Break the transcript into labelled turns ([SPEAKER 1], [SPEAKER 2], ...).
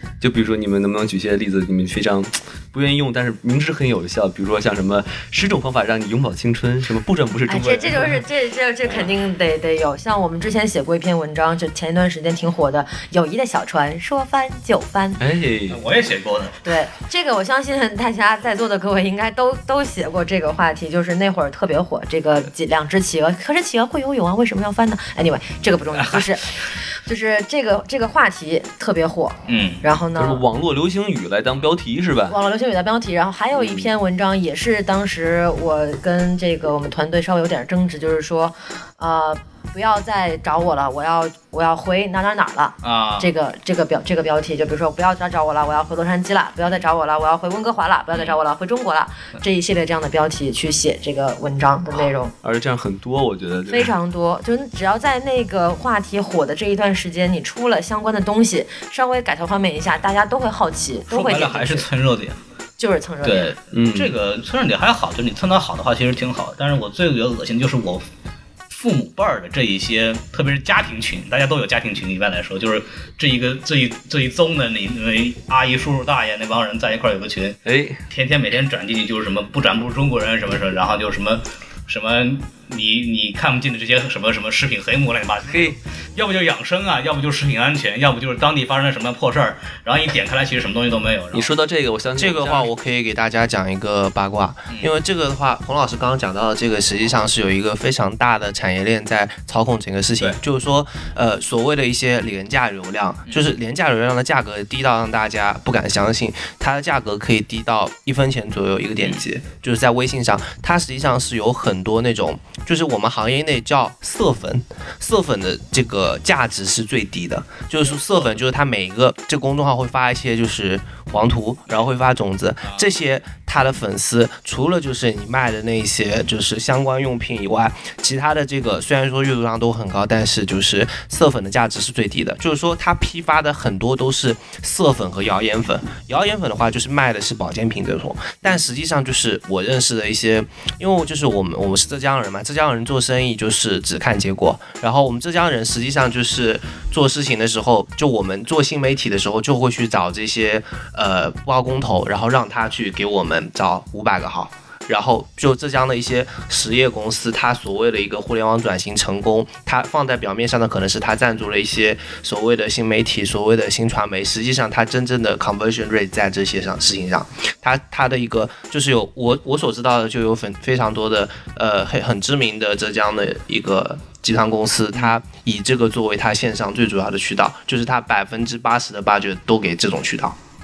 [SPEAKER 1] 就比如说，你们能不能举些例子？你们非常不愿意用，但是明知很有效，比如说像什么十种方法让你永葆青春，什么不准不是
[SPEAKER 2] 哎
[SPEAKER 1] 中，国
[SPEAKER 2] 这
[SPEAKER 1] 人，
[SPEAKER 2] 这就是这这这肯定得得有。像我们之前写过一篇文章，就前一段时间挺火的，《友谊的小船》，说翻就翻。
[SPEAKER 1] 哎，
[SPEAKER 3] 我也写过的，
[SPEAKER 2] 对这个，我相信大家在座的各位应该都都写过这个话题，就是那会儿特别火，这个几两只企鹅，可是企鹅会游泳啊，为什么要翻呢？Anyway，这个不重要， 就是就是这个这个话题特别火，
[SPEAKER 3] 嗯，
[SPEAKER 2] 然后呢
[SPEAKER 1] 就是，网络流行语来当标题是吧？
[SPEAKER 2] 网络流行语的标题，然后还有一篇文章也是当时我跟这个我们团队稍微有点争执，就是说，呃，不要再找我了，我要我要回哪哪哪儿了。
[SPEAKER 3] 啊，
[SPEAKER 2] 这个这个标这个标题，就比如说不要再找我了，我要回洛杉矶了；不要再找我了，我要回温哥华了；不要再找我了，回中国了。
[SPEAKER 3] 嗯
[SPEAKER 2] 这一系列这样的标题去写这个文章的内
[SPEAKER 3] 啊
[SPEAKER 2] 容
[SPEAKER 1] 而且这样很多，我觉得
[SPEAKER 2] 非常多，就是只要在那个话题火的这一段时间，你出了相关的东西，稍微改头换面一下，大家都会好奇，都
[SPEAKER 3] 说
[SPEAKER 2] 会
[SPEAKER 3] 白了
[SPEAKER 2] 点进
[SPEAKER 3] 还是
[SPEAKER 2] 去
[SPEAKER 3] 蹭热点，
[SPEAKER 2] 就是蹭热点。
[SPEAKER 3] 对，
[SPEAKER 1] 嗯
[SPEAKER 3] 这个蹭热点还好，就是你蹭到好的话其实挺好，但是我最觉得恶心的就是我。父母辈儿的这一些，特别是家庭群，大家都有家庭群。一般来说，就是这一个这一这一宗的你，你阿姨、叔叔、大爷那帮人在一块儿有个群，
[SPEAKER 1] 哎，
[SPEAKER 3] 天天每天转进去就是什么不转不是中国人什么什么，然后就什么什么你你看不见的这些什么什么食品黑幕乱七八糟，
[SPEAKER 1] 嘿，
[SPEAKER 3] 要不就养生啊，要不就食品安全，要不就是当地发生了什么破事儿，然后一点开来其实什么东西都没有。然后
[SPEAKER 1] 你说到这个，我嗯相信
[SPEAKER 4] 这个的话，我可以给大家讲一个八卦，因为这个的话，孔老师刚刚讲到的这个，实际上是有一个非常大的产业链在操控整个事情
[SPEAKER 3] 对。
[SPEAKER 4] 就是说，呃，所谓的一些廉价流量，
[SPEAKER 1] 嗯
[SPEAKER 4] 就是廉价流量的价格低到让大家不敢相信，它的价格可以低到一分钱左右一
[SPEAKER 1] 嗯
[SPEAKER 4] 个点击，就是在微信上，它实际上是有很多那种，就是我们行业内叫色粉，色粉的这个价值是最低的，就是色粉，就是它每一个这个公众号会发一些就是黄图，然后会发种子，这些它的粉丝除了就是你卖的那些就是相关用品以外，其他的这个虽然说阅读量都很高，但是就是色粉的价值是最低的，就是说它批发的很多都是色粉和谣言粉，谣言粉的话就是卖的是保健品这种，但实际上就是我认识的一些，因为我就是我们我们是浙江人嘛，浙江人做生意就是只看结果，然后我们浙江人实际上就是做事情的时候，就我们做新媒体的时候就会去找这些呃报告公投，然后让他去给我们找五百个号。然后就浙江的一些实业公司，它所谓的一个互联网转型成功，它放在表面上的可能是它赞助了一些所谓的新媒体、所谓的新传媒，实际上它真正的 conversion rate 在这些上事情上，它它的一个就是有我我所知道的就有很非常多的呃很很知名的浙江的一个集团公司，它以这个作为它线上最主要的渠道，就是它百分之八十的 budget 都给这种渠道。